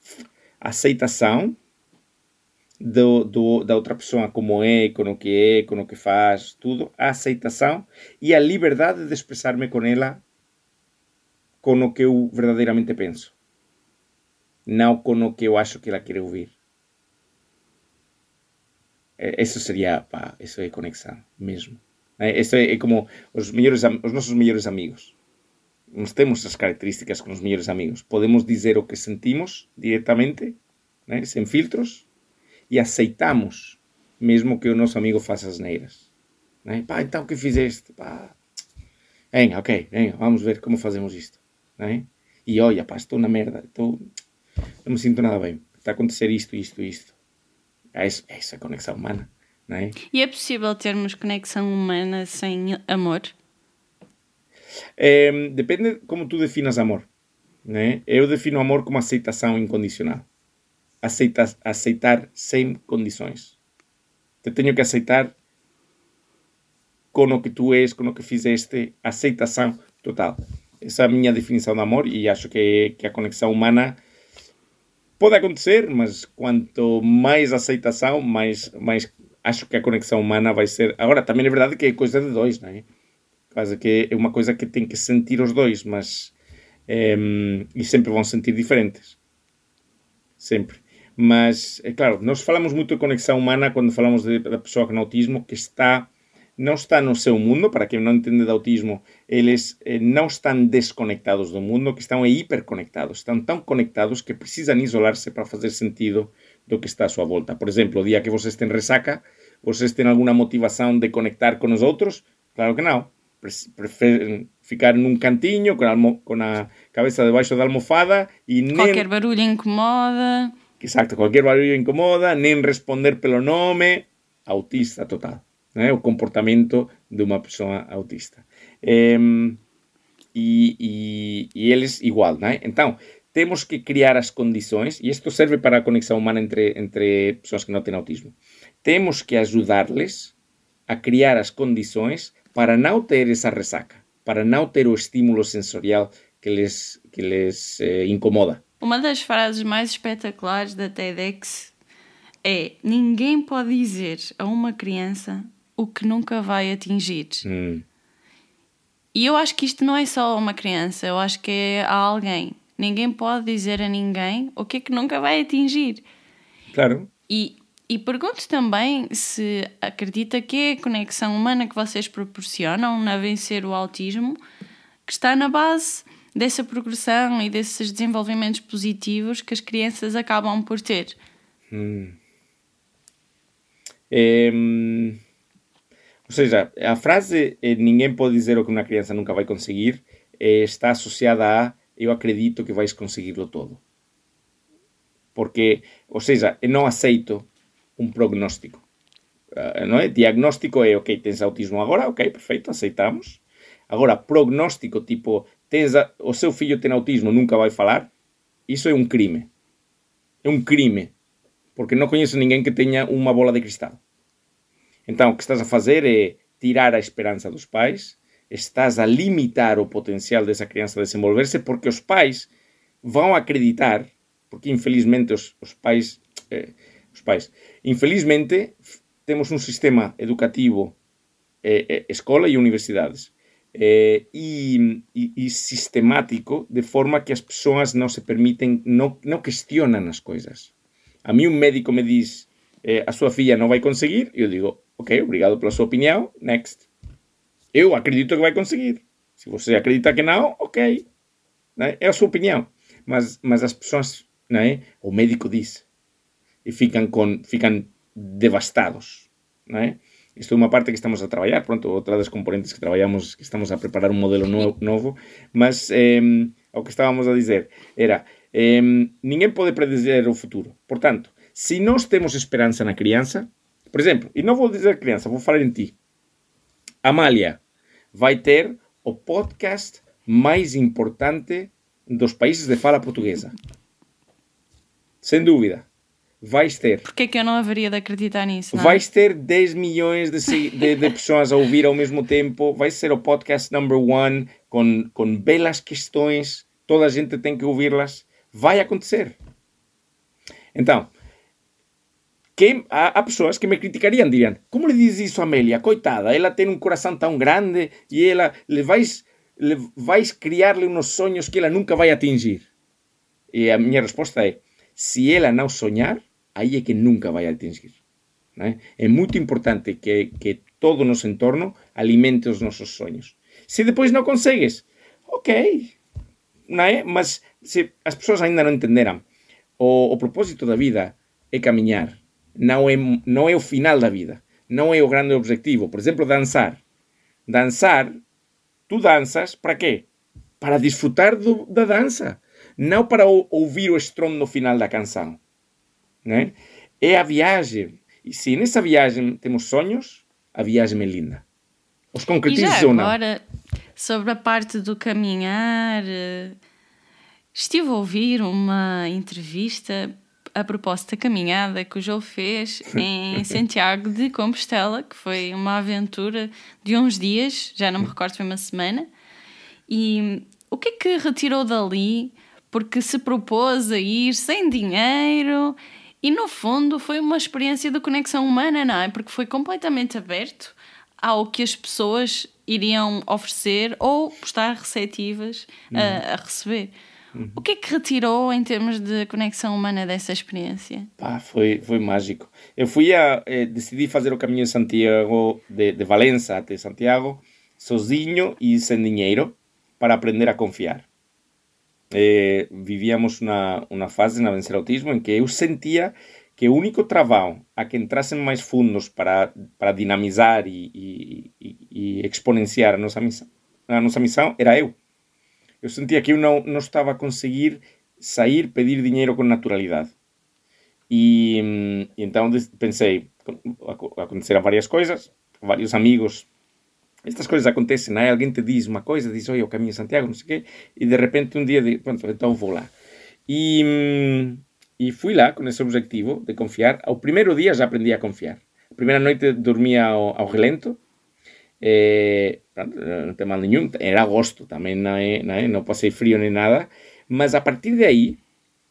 aceitação do, do, da outra pessoa como é, com o que é, com o que faz, tudo. A aceitação e a liberdade de expressar-me com ela com o que eu verdadeiramente penso. Não com o que eu acho que ela quer ouvir. Isso seria, pá, isso é conexão mesmo. Isso é, é como os, melhores, os nossos melhores amigos. Nós temos as características com os melhores amigos. Podemos dizer o que sentimos diretamente, né, sem filtros, e aceitamos, mesmo que o nosso amigo faça as neiras. Né? Pá, então o que fizeste? Pá. Venga, ok, venga, vamos ver como fazemos isto. Né? E olha, pá, estou na merda, estou... não me sinto nada bem. Está a acontecer isto, isto, isto. É isso, é isso a conexão humana. Não é? E é possível termos conexão humana sem amor? Eh, depende como tu definas amor. Né? Eu defino amor como aceitação incondicional. Aceita, aceitar sem condições. Te tenho que aceitar com o que tu és, com o que fizeste, aceitação total. Essa é a minha definição de amor e acho que, que a conexão humana pode acontecer, mas quanto mais aceitação, mais, mais acho que a conexão humana vai ser. Agora, também é verdade que é coisa de dois, não é? Quase que é uma coisa que tem que sentir os dois, mas. em, e sempre vão sentir diferentes. Sempre. Mas, é claro, nós falamos muito de conexão humana quando falamos de, da pessoa com autismo que está. Não está no seu mundo, para quem não entende de autismo, eles eh, não estão desconectados do mundo, que estão hiperconectados. Estão tão conectados que precisam isolar-se para fazer sentido do que está à sua volta. Por exemplo, o dia que vocês têm ressaca, vocês têm alguma motivação de conectar com os outros? Claro que não. Pre- Preferem ficar num cantinho com a, com a cabeça debaixo da almofada e nem... Qualquer barulho incomoda. Exacto, qualquer barulho incomoda, nem responder pelo nome, autista total. Né? O comportamento de uma pessoa autista. E, e, e eles igual, né? Então, temos que criar as condições, e isto serve para a conexão humana entre, entre pessoas que não têm autismo. Temos que ajudar-les a criar as condições para não ter essa ressaca, para não ter o estímulo sensorial que lhes, que lhes eh, incomoda. Uma das frases mais espetaculares da TEDx é: Ninguém pode dizer a uma criança o que nunca vai atingir. Hum. E eu acho que isto não é só a uma criança, eu acho que é a alguém. Ninguém pode dizer a ninguém o que é que nunca vai atingir. Claro, E, e pergunto também se acredita que é a conexão humana que vocês proporcionam na vencer o autismo que está na base dessa progressão e desses desenvolvimentos positivos que as crianças acabam por ter. Em, ou seja, a frase eh, ninguém pode dizer o que uma criança nunca vai conseguir eh, está associada a eu acredito que vais conseguirlo todo. Porque, ou seja, eu não aceito um prognóstico. Ah, não é? Diagnóstico é, ok, tens autismo agora, ok, perfeito, aceitamos. Agora, prognóstico, tipo, tens a- o seu filho tem autismo, nunca vai falar, isso é um crime. É um crime porque não conheço ninguém que tenha uma bola de cristal. Então, o que estás a fazer é tirar a esperança dos pais, estás a limitar o potencial dessa criança a desenvolver-se, porque os pais vão acreditar, porque infelizmente os, os pais, eh, os pais, infelizmente temos um sistema educativo, eh, eh, escola e universidades, eh, e, e, e sistemático, de forma que as pessoas não se permitem, não, não questionam as coisas. A mí un médico me diz eh, a súa filla non vai conseguir, eu digo, ok, obrigado pela súa opinión, next. Eu acredito que vai conseguir. Se você acredita que non, ok. Né? É a súa opinión. Mas, mas as persoas, né? o médico diz, e fican con, fican devastados, não é? Isto é uma parte que estamos a trabalhar, pronto, outra das componentes que trabalhamos, que estamos a preparar um modelo no, novo, mas eh, o que estávamos a dizer era, eh, ninguém pode predizer o futuro. Portanto, se nós temos esperança na criança, por exemplo, e não vou dizer criança, vou falar em ti. Amália vai ter o podcast mais importante dos países de fala portuguesa. Sem dúvida. Vais ter. Porquê que eu não haveria de acreditar nisso? Não? é? Vais ter 10 milhões de, de, de pessoas a ouvir ao mesmo tempo. Vai ser o podcast number one, com, com belas questões. Toda a gente tem que ouvi-las. Vai acontecer. Então, quem, há, há pessoas que me criticariam, diriam: Como lhe diz isso a Amélia? Coitada, ela tem um coração tão grande e ela lhe vais, lhe vais criar-lhe uns sonhos que ela nunca vai atingir. E a minha resposta é: se ela não sonhar, aí é que nunca vai atingir. é? É muito importante que, que todo o nosso entorno alimente os nossos sonhos. Se depois não consegues, ok, não é? Mas se as pessoas ainda não entenderam, o, o propósito da vida é caminhar, não é, não é o final da vida, não é o grande objetivo. Por exemplo, dançar. Dançar, tu danças para quê? Para desfrutar do, da dança, não para ou- ouvir o estrondo final da canção. Né? É a viagem. E se nessa viagem temos sonhos, a viagem é linda. Os E concretizes já ou não? agora, sobre a parte do caminhar, estive a ouvir uma entrevista a propósito da caminhada que o João fez em Santiago de Compostela, que foi uma aventura de uns dias, já não me recordo, foi uma semana. E o que é que retirou dali? Porque se propôs a ir sem dinheiro e, no fundo, foi uma experiência de conexão humana, não é? Porque foi completamente aberto ao que as pessoas iriam oferecer ou estar receptivas a, a receber. O que é que retirou em termos de conexão humana dessa experiência? Pá, foi, foi mágico. Eu fui a. Eh, decidi fazer o caminho de Santiago, de, de Valença até Santiago, sozinho e sem dinheiro, para aprender a confiar. Eh, vivíamos uma, uma fase na Vencer Autismo em que eu sentia que o único travão a que entrassem mais fundos para, para dinamizar e, e, e, exponenciar a nossa, missão, a nossa missão era eu. Eu sentia que eu não, não estava a conseguir sair, pedir dinheiro com naturalidade. E, e então pensei, aco- aconteceram várias coisas, vários amigos. Estas coisas acontecem, não é? Alguém te diz uma coisa, diz, oi, o caminho Santiago, não sei o quê, e de repente um dia, de, pronto, então vou lá. E, e fui lá com esse objetivo de confiar. Ao primeiro dia já aprendi a confiar. A primeira noite dormia ao, ao relento, eh, não tem mal nenhum, era agosto também, não, é, não, é? não passei frio nem nada, mas a partir de aí,